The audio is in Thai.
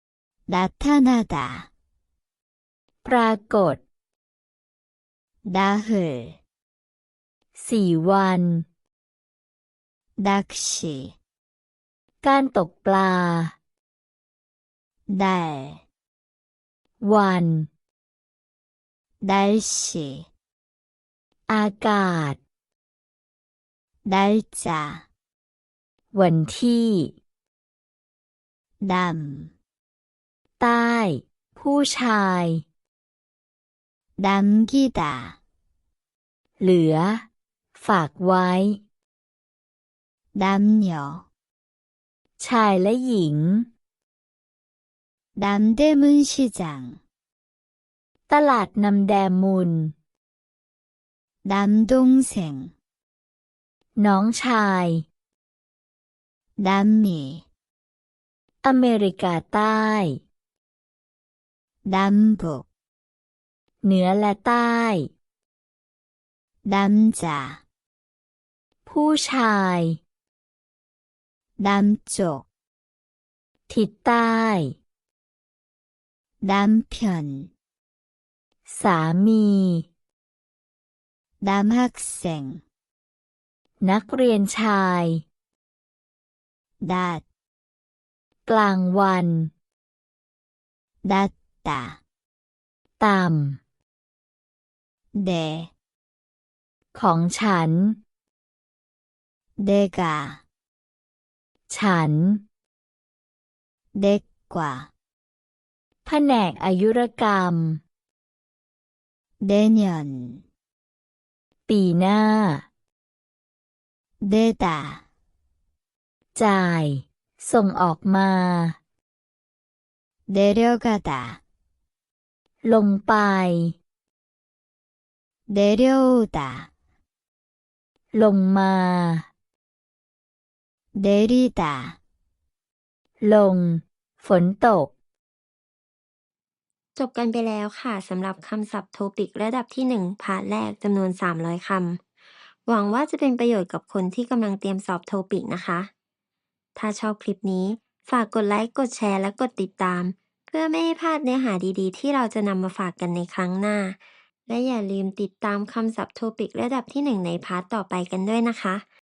นาทานาดาปรากฏดาเฮสี่วันดักชีการตกปลา 날ต่วัน날ด้สิอากาศ ได้วันที่ดำใต้ผู้ชายดำกีตาเหลือ ฝากไว้ดำเหนีชายและหญิง น้ำแด남대문 시장 ตลาดน้ำแดมุนน้남동생 น้องชาย 남미 อเมริกาใต้ 남북 เหนือและใต้남าผู้ชาย 남쪽 ทิศใต้ 남편 สามี 남학생 นักเรียนชาย 낮 กลางวัน 낮다 ต่ำ 내 ของฉัน 내가 ฉัน 내과 ผนกอายุรกรรม 내년 ปีหน้า 내다 จ่าย ส่งออกมา 내려가다 ลงไป 내려오다 ลงมา 내리다 ลง ฝนตก จบกันไปแล้วค่ะสำหรับคำศัพท์โทปิกระดับที่ 1 พาร์ทแรกจำนวน 300คำ หวังว่าจะเป็นประโยชน์กับคนที่กำลังเตรียมสอบโทปิกนะคะ ถ้าชอบคลิปนี้ ฝากกดไลค์ กดแชร์และกดติดตาม เพื่อไม่ให้พลาดเนื้อหาดีๆ ที่เราจะนำมาฝากกันในครั้งหน้า และอย่าลืมติดตามคำศัพท์โทปิกระดับที่ 1 ในพาร์ทต่อไปกันด้วยนะคะ